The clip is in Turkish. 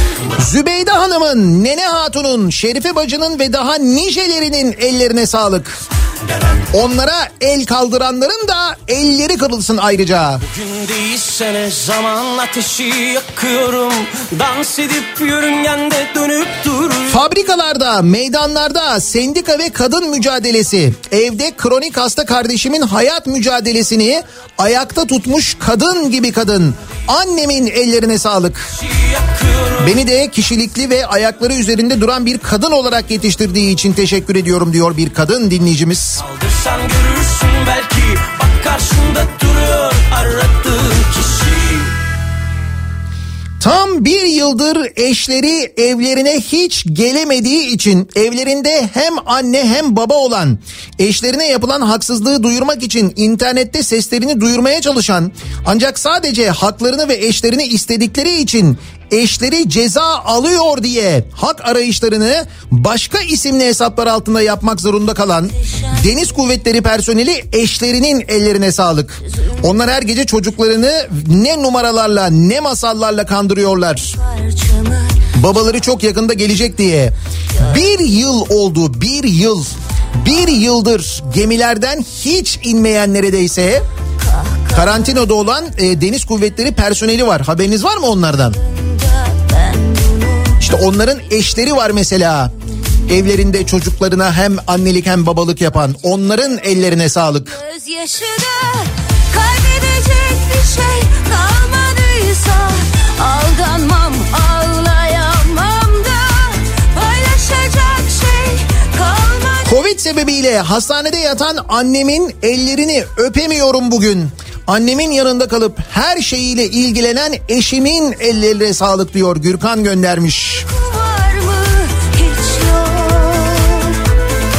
Zübeyde Hanım'ın, Nene Hatun'un, Şerife Bacı'nın ve daha nicelerinin ellerine sağlık. Onlara el kaldıranların da elleri kırılsın ayrıca. Gün değilse ne zaman ateşi yakıyorum Dans edip yörüngende dönüp duruyorum Fabrikalarda, meydanlarda sendika ve kadın mücadelesi, evde kronik hasta kardeşimin hayat mücadelesini ayakta tutmuş kadın gibi kadın. Annemin ellerine sağlık. Beni de kişilikli ve ayakları üzerinde duran bir kadın olarak yetiştirdiği için teşekkür ediyorum diyor bir kadın dinleyicimiz. Sen görürsün belki. Bak karşında duruyor aradığın kişi. Tam bir yıldır eşleri evlerine hiç gelemediği için evlerinde hem anne hem baba olan eşlerine yapılan haksızlığı duyurmak için internette seslerini duyurmaya çalışan ancak sadece haklarını ve eşlerini istedikleri için eşleri ceza alıyor diye hak arayışlarını başka isimli hesaplar altında yapmak zorunda kalan deniz kuvvetleri personeli eşlerinin ellerine sağlık. Onlar her gece çocuklarını ne numaralarla ne masallarla kandırıyorlar. Babaları çok yakında gelecek diye. Bir yıl oldu bir yıl. Bir yıldır gemilerden hiç inmeyen neredeyse karantinada olan e, deniz kuvvetleri personeli var. Haberiniz var mı onlardan? İşte onların eşleri var mesela. Evlerinde çocuklarına hem annelik hem babalık yapan onların ellerine sağlık. Kaybedecek bir şey kalmadıysa aldanmam ağlayamam da paylaşacak şey kalmadı. Covid sebebiyle hastanede yatan annemin ellerini öpemiyorum bugün. Annemin yanında kalıp her şeyiyle ilgilenen eşimin ellerine sağlık diyor Gürkan göndermiş.